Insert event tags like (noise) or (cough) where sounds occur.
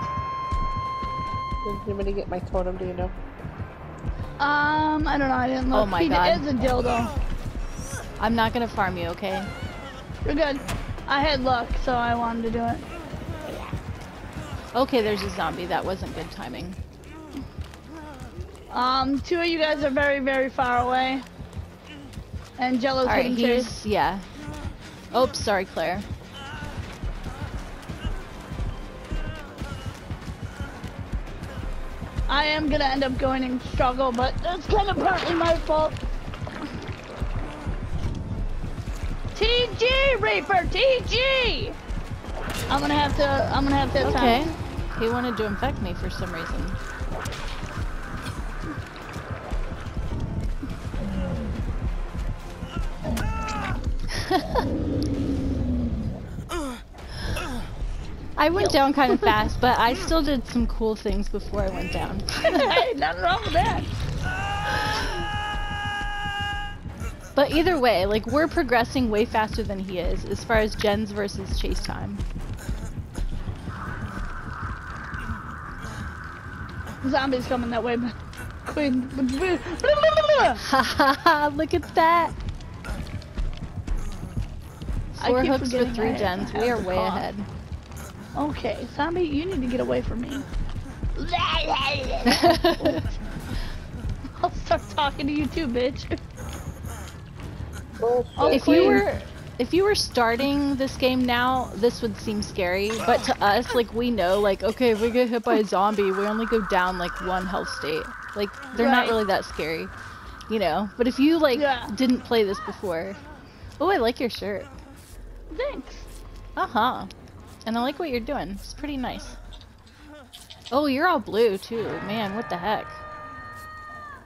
Did anybody get my totem? Do you know? Um, I don't know. I didn't look. Oh my he God. is a dildo. I'm not gonna farm you, okay? You're good. I had luck, so I wanted to do it. Okay, there's a zombie. That wasn't good timing. Um, two of you guys are very, very far away. And Jello's chase. he's. Yeah. Oops, sorry, Claire. I am gonna end up going in struggle, but that's kind of partly my fault. TG Reaper, TG. I'm gonna have to. I'm gonna have to. Okay. attempt. He wanted to infect me for some reason. I went down kind of fast, but I still did some cool things before I went down. (laughs) hey, nothing wrong with that. But either way, like we're progressing way faster than he is as far as gens versus chase time. Zombies coming that way. but- Queen. (laughs) Ha ha ha! Look at that! I Four keep hooks with three I gens. We are way cough. ahead. Okay, zombie, you need to get away from me. (laughs) I'll start talking to you too, bitch. Bullshit. Oh, if queen. you were if you were starting this game now, this would seem scary. But to us, like we know, like okay, if we get hit by a zombie, we only go down like one health state. Like they're not really that scary, you know. But if you like Yeah. didn't play this before, oh, I like your shirt. Thanks. Uh huh. And I like what you're doing. It's pretty nice. Oh, you're all blue too. Man, what the heck?